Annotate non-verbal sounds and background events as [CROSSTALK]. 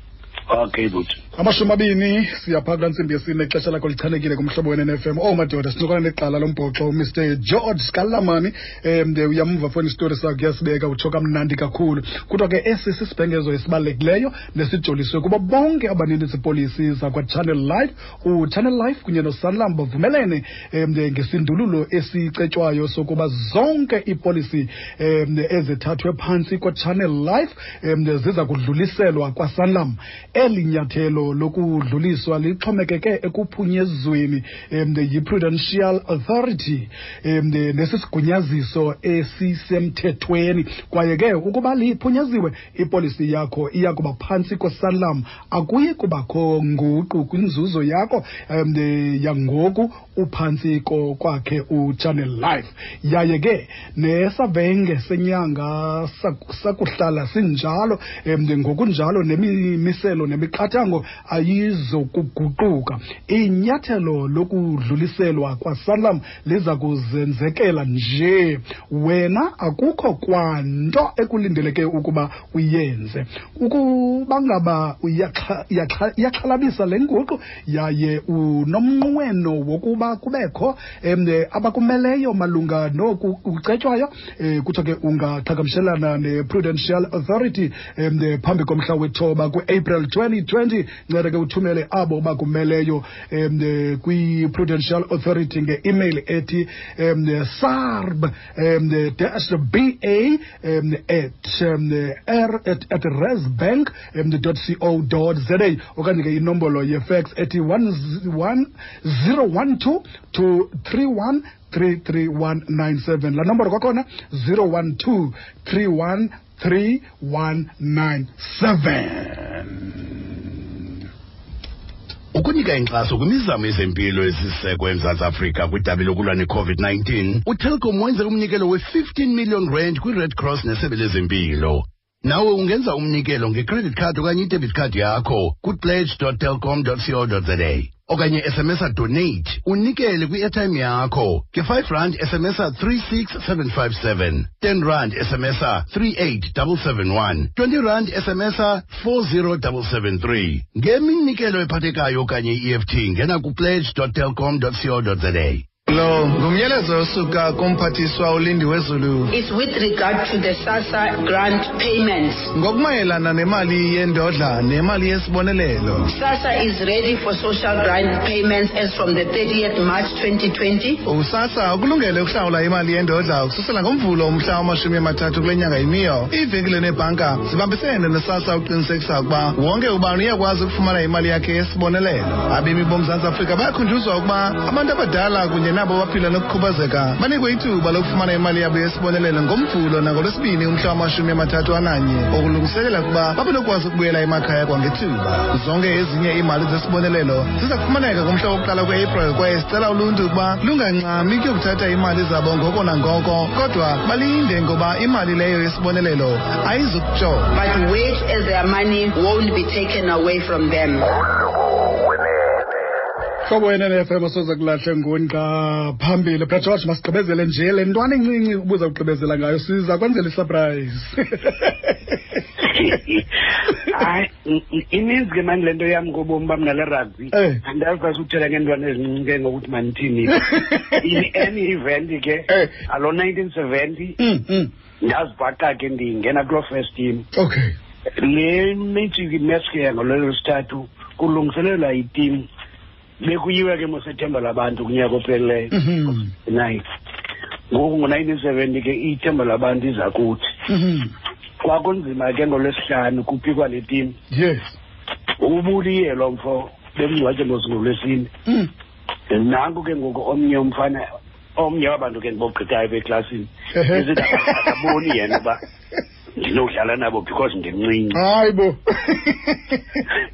okay buti amashumi abini siyaphaa kwantsimbi yesine ixesha lakho lichanekile kumhlobo wene nefm oh madoda sincokola neqala lombhoxo umr george kalamani um uyamva foni isitori sakho uyasibeka utsho kamnandi kakhulu kuthiwa ke esi sisibhengezo esibalulekileyo nesijoliswe kuba bonke abaninzi polisi zakwachannel life uchannel life kunye nosanlam bavumelene um ngesindululo esicetywayo sokuba zonke iipolisi um ezithathwe phantsi kwachannel life um ziza kudluliselwa kwasanlam eli nyathelo lokudluliswa lixhomekeke ekuphunyezweni um yi-prudential authority um nesisigunyaziso esisemthethweni kwaye ke ukuba liphunyeziwe ipolisi yakho iya kuba phantsi kwesanlam akuyi kubakho nguqu kwinzuzo yakho um yangoku uphantsi ko- kwakhe uchannel life yaye ke nesavenge senyanga saku- sakuhlala sinjalo um ngokunjalo nemimiselo nemiqathango ayizokuguquka inyathelo lokudluliselwa kwasanlam liza kuzenzekela nje wena akukho kwanto ekulindeleke ukuba uyenze ukuba ngaba uyaxha- yaxha- iyaxhalabisa le nguqu yaye unomnqweno wokuba kubekho um abakumeleyo malunga noku kucetywayo um kuthiwa ke ungaqhagamshelana ne-prudential authority um phambi komhla wethoba ku-april 2020 nceda ke uthumele abo bakumeleyo um kwi-prudential authority nge-email ethi um sarb um dash ba um at um r at, at resbank um dot co dot za okanye ke inombolo yefex ethi 1 012 to 31 33197 laa nombolo kwakhona 012 31 3197 ukunika inkxaso kwimizamo yezempilo esisekwe emzantsi afrika kwidabi lokulwa ne-covid-19 utelkom wenze umnikelo we-15 million rand kwi-red cross nesebe lezempilo nawe ungenza umnikelo ngecredit card okanye idebit card yakho kupledge telkom co za okanye sms donate unikele kwi-airtime yakho nge-5 rand sms 36757 10 rand sms 38771 20 rand sms 40773 ngeminikelo ephathekayo okanye i-eft ngena kupledge telkom co za lo ngumyalezo osuka kumphathiswa ulindiwe zulu is with regard to the SASA grant payments. ngokumayelana nemali yendodla nemali yesibonelelo SASA is ready for social grant payments as from the 30th March 2020. usasa ukulungele ukuhlawula imali yendodla ukususela ngomvulo umhla wamashumi amathathu kule nyanga imiyo iivenkile nebhanka zibambisene nesasa ukuqinisekisa ukuba wonke ubani uyakwazi ukufumana imali yakhe yesibonelelo abemi bomzantsi afrika bayakhunjuzwa ukuba abantu abadala kunye nabo baphila nokukhubazeka banikwe ithuba lokufumana imali yabo yesibonelelo ngomvulo nangolwesibini umhla wamashumi amathathu ananye okulungiselela ukuba babenokwazi ukubuyela emakhaya kwangethuba zonke ezinye iimali zesibonelelo ziza kufumaneka kumhla wokuqala kwe-april kwaye sicela uluntu ukuba lunganxami kuyokuthatha imali zabo ngoko nangoko kodwa balinde ngoba imali leyo yesibonelelo ayizukutshona But wait as their money won't be taken away from them. hlobo wenenefm soze kulahle ngunqa phambili brad george masigqibezele nje le ntwana incinci ubuza kugqibezela ngayo siza kwenzela isurprise [LAUGHS] [LAUGHS] hayi i- i- ininzi ke mani le nto yam ngobomi bam nale rugby Eh. andazi xa sukuthela ngeentwana ezincinci ke ngokuthi [LAUGHS] mandithini in any event ke Eh. alo nineteen seventy Mm, mm. ndazibhaqa ke ndingena kuloo first team okay le mejiki match ke yangololwesithathu kulungiselelwa itim bekuyiwe ke mosethemba labantu kunyaka opheleleyo Mhm, nine ngoku ngo-nineteen seventy ke ithemba labantu iza kuthi mhm. kwakunzima ke ngolwesihlanu kuphikwa le tim yes ubuliyelwa mfo bemngcwatywe mosingolwesine Mm, nanku ke ngoku omnye umfana omnye wabantu ke ndibogqithayo apha eklasini Ehe. ndisithi akaboni yena uba ndinodlala nabo because ndimncinci hayi bo